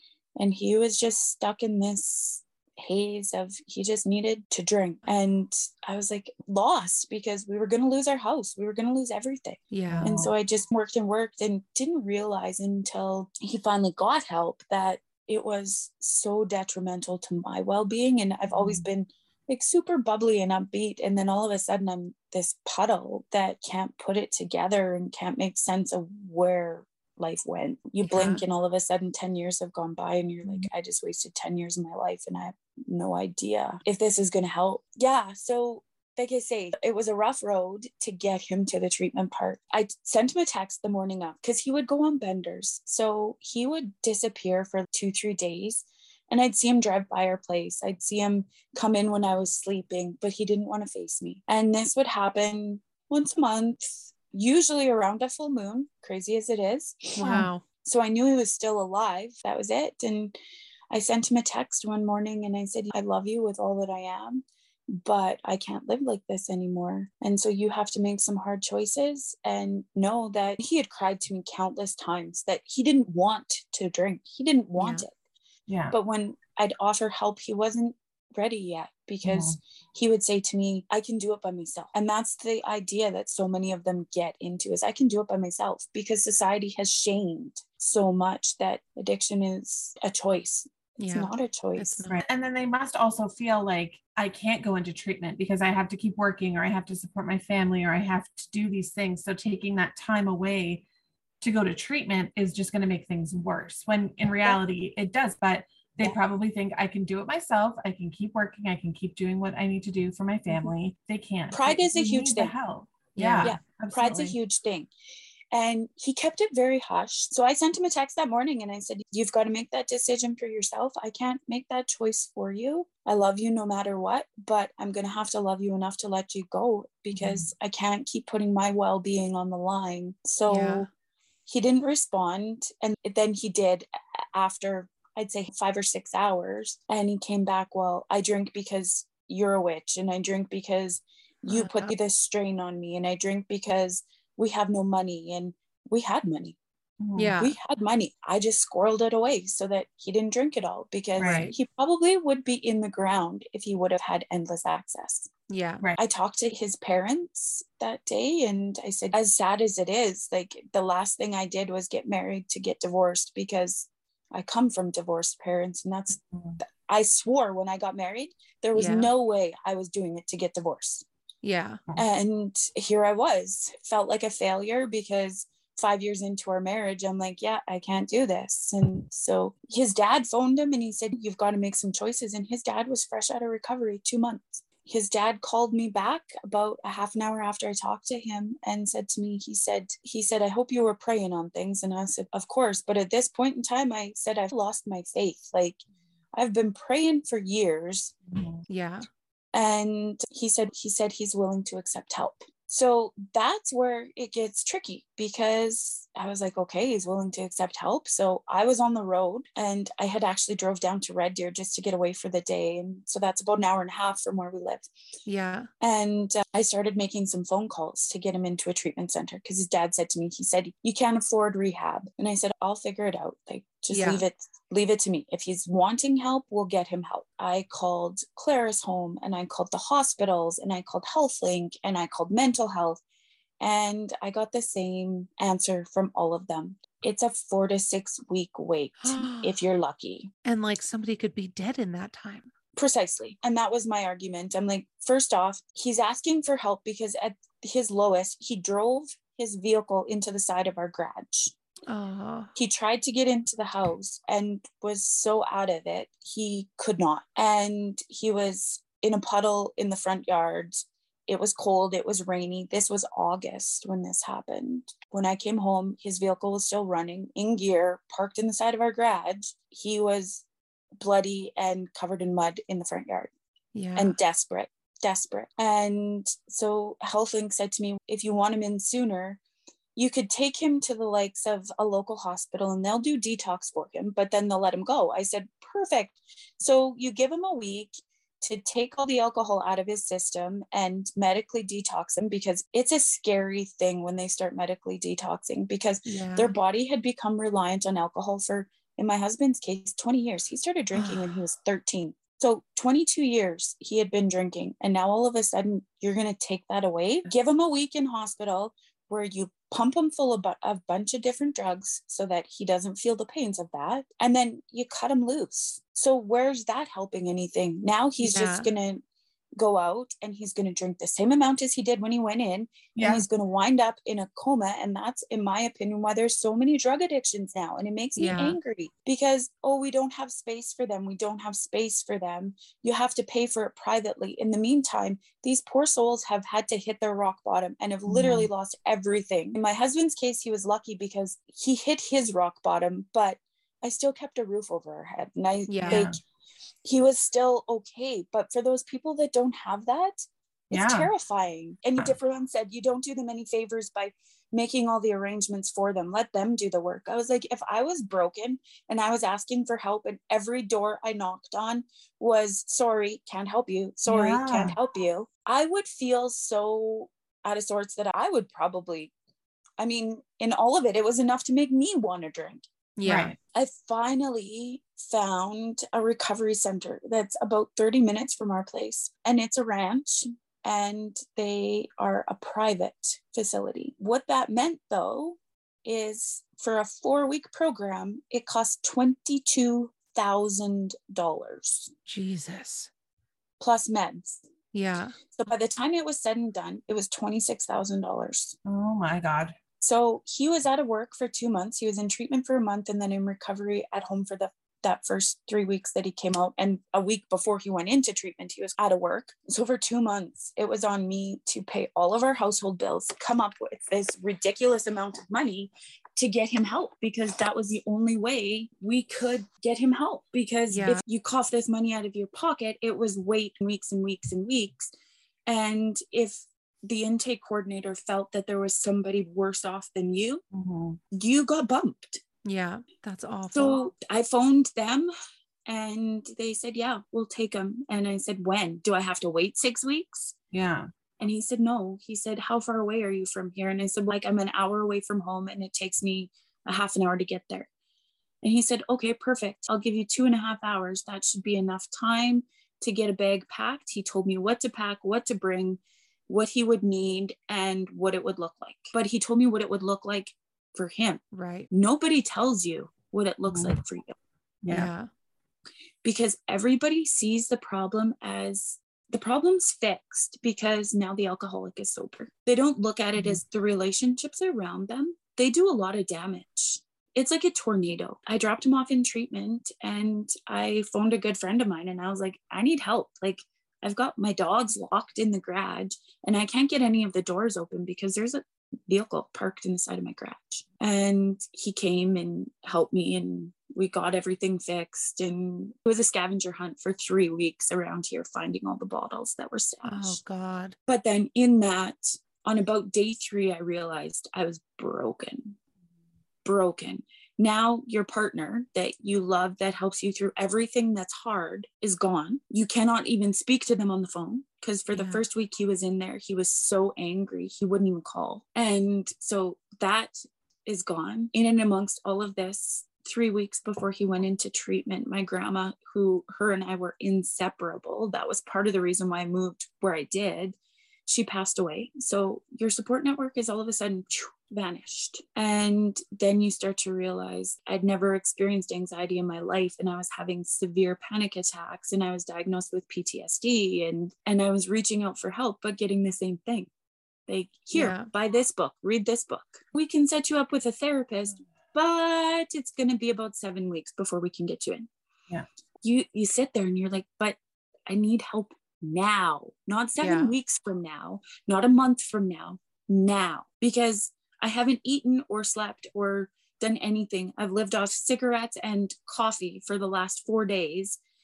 And he was just stuck in this haze of he just needed to drink. And I was like lost because we were going to lose our house. We were going to lose everything. Yeah. And so I just worked and worked and didn't realize until he finally got help that it was so detrimental to my well being. And I've always Mm. been like super bubbly and upbeat. And then all of a sudden, I'm this puddle that can't put it together and can't make sense of where life went. You Yeah. blink, and all of a sudden, 10 years have gone by, and you're like, Mm. I just wasted 10 years of my life, and I have no idea if this is going to help. Yeah. So like I say, it was a rough road to get him to the treatment part. I sent him a text the morning of because he would go on benders. So he would disappear for two, three days. And I'd see him drive by our place. I'd see him come in when I was sleeping, but he didn't want to face me. And this would happen once a month, usually around a full moon, crazy as it is. Wow. So I knew he was still alive. That was it. And I sent him a text one morning and I said, I love you with all that I am, but I can't live like this anymore. And so you have to make some hard choices and know that he had cried to me countless times that he didn't want to drink. He didn't want it. Yeah. But when I'd offer help, he wasn't ready yet because mm-hmm. he would say to me, I can do it by myself. And that's the idea that so many of them get into is I can do it by myself because society has shamed so much that addiction is a choice. It's Yeah. not a choice. Not. Right. And then they must also feel like I can't go into treatment because I have to keep working or I have to support my family or I have to do these things. So taking that time away to go to treatment is just going to make things worse when in reality it does. But they Yeah. probably think I can do it myself. I can keep working. I can keep doing what I need to do for my family. They can't. Mm-hmm. Pride is a huge thing. Help. Yeah. Yeah. Pride's a huge thing. And he kept it very hush. So I sent him a text that morning and I said, You've got to make that decision for yourself. I can't make that choice for you. I love you no matter what, but I'm going to have to love you enough to let you go because I can't keep putting my well being on the line. So Yeah. he didn't respond. And then he did after, I'd say, five or six hours. And he came back, Well, I drink because you're a witch, and I drink because you put Uh-huh. this strain on me, and I drink because we have no money and we had money Mhm. Yeah. we had money. I just squirreled it away so that he didn't drink it all because Right. he probably would be in the ground if he would have had endless access. Yeah. Right. I talked to his parents that day and I said, as sad as it is, like the last thing I did was get married to get divorced because I come from divorced parents. And that's, Mhm. I swore when I got married, there was Yeah. no way I was doing it to get divorced. Yeah. And here I was, felt like a failure because five years into our marriage, I'm like, yeah, I can't do this. And so his dad phoned him and he said, You've got to make some choices. And his dad was fresh out of recovery, two months. His dad called me back about a half an hour after I talked to him and said to me, he said, he said, I hope you were praying on things. And I said, Of course. But at this point in time, I said, I've lost my faith. Like I've been praying for years. Yeah. and he said he said he's willing to accept help so that's where it gets tricky because i was like okay he's willing to accept help so i was on the road and i had actually drove down to red deer just to get away for the day and so that's about an hour and a half from where we live Yeah. and uh, I started making some phone calls to get him into a treatment center because his dad said to me, he said, You can't afford rehab. And I said, I'll figure it out. Like, just Yeah. leave it, leave it to me. If he's wanting help, we'll get him help. I called Claris home and I called the hospitals and I called HealthLink and I called mental health. And I got the same answer from all of them. It's a four to six week wait if you're lucky. and like somebody could be dead in that time. Precisely. And that was my argument. I'm like, first off, he's asking for help because at his lowest, he drove his vehicle into the side of our garage. Oh. He tried to get into the house and was so out of it, he could not. And he was in a puddle in the front yard. It was cold, it was rainy. This was August when this happened. When I came home, his vehicle was still running in gear, parked in the side of our garage. He was bloody and covered in mud in the front yard Yeah. and desperate, desperate. And so HealthLink said to me, if you want him in sooner, you could take him to the likes of a local hospital and they'll do detox for him, but then they'll let him go. I said, perfect. So you give him a week to take all the alcohol out of his system and medically detox him because it's a scary thing when they start medically detoxing because yeah. their body had become reliant on alcohol for in my husband's case 20 years. He started drinking when he was 13 so 22 years he had been drinking and now all of a sudden you're going to take that away? Give him a week in hospital where you pump him full of a bunch of different drugs so that he doesn't feel the pains of that and then you cut him loose. So where's that helping anything? Now he's just going to go out and he's going to drink the same amount as he did when he went in and he's going to wind up in a coma and that's in my opinion why there's so many drug addictions now and it makes me Yeah. angry because oh we don't have space for them we don't have space for them you have to pay for it privately in the meantime these poor souls have had to hit their rock bottom and have literally lost everything in my husband's case he was lucky because he hit his rock bottom but i still kept a roof over our head and i Yeah. He was still okay but for those people that don't have that it's Yeah. terrifying. And Yeah. different said, you don't do them any favors by making all the arrangements for them. Let them do the work. I was like, if I was broken and I was asking for help, and every door I knocked on was sorry, can't help you. Sorry, Yeah. can't help you. I would feel so out of sorts that I would probably, I mean, in all of it, it was enough to make me want to drink. Yeah. Right. I finally found a recovery center that's about 30 minutes from our place, and it's a ranch, and they are a private facility. What that meant though is for a four week program, it cost $22,000 Jesus. plus meds. Yeah. So by the time it was said and done, it was $26,000. Oh my God. So he was out of work for two months. He was in treatment for a month and then in recovery at home for the that first three weeks that he came out. And a week before he went into treatment, he was out of work. So for two months, it was on me to pay all of our household bills, come up with this ridiculous amount of money to get him help because that was the only way we could get him help. Because Yeah. if you cough this money out of your pocket, it was wait weeks and weeks and weeks. And if the intake coordinator felt that there was somebody worse off than you, Mhm. you got bumped. Yeah. That's awful. So I phoned them and they said, Yeah, we'll take him. And I said, When? Do I have to wait six weeks? Yeah. And he said, No. He said, How far away are you from here? And I said, Like, I'm an hour away from home and it takes me a half an hour to get there. And he said, Okay, perfect. I'll give you two and a half hours. That should be enough time to get a bag packed. He told me what to pack, what to bring, what he would need, and what it would look like. But he told me what it would look like for him. Right. Nobody tells you what it looks like for you Yeah. Yeah. because everybody sees the problem as the problem's fixed because now the alcoholic is sober. They don't look at it Mhm. as the relationships around them. They do a lot of damage. It's like a tornado. I dropped him off in treatment and I phoned a good friend of mine and I was like, I need help. Like, I've got my dogs locked in the garage and I can't get any of the doors open because there's a vehicle parked in the side of my garage. And he came and helped me and we got everything fixed. And it was a scavenger hunt for three weeks around here, finding all the bottles that were oh, stashed. Oh. God. But then in that, on about day three, I realized I was broken. Broken. Now your partner that you love that helps you through everything that's hard is gone. You cannot even speak to them on the phone because for the first week he was in there, he was so angry he wouldn't even call. And so that is gone. In and amongst all of this, three weeks before he went into treatment, my grandma, who her and I were inseparable, that was part of the reason why I moved where I did. She passed away. So your support network is all of a sudden vanished. And then you start to realize I'd never experienced anxiety in my life and I was having severe panic attacks and I was diagnosed with PTSD and and I was reaching out for help but getting the same thing. Like here, Yeah. buy this book, read this book. We can set you up with a therapist, but it's going to be about 7 weeks before we can get you in. Yeah. You you sit there and you're like, "But I need help now, not seven Yeah. weeks from now, not a month from now, now, because I haven't eaten or slept or done anything. I've lived off cigarettes and coffee for the last four days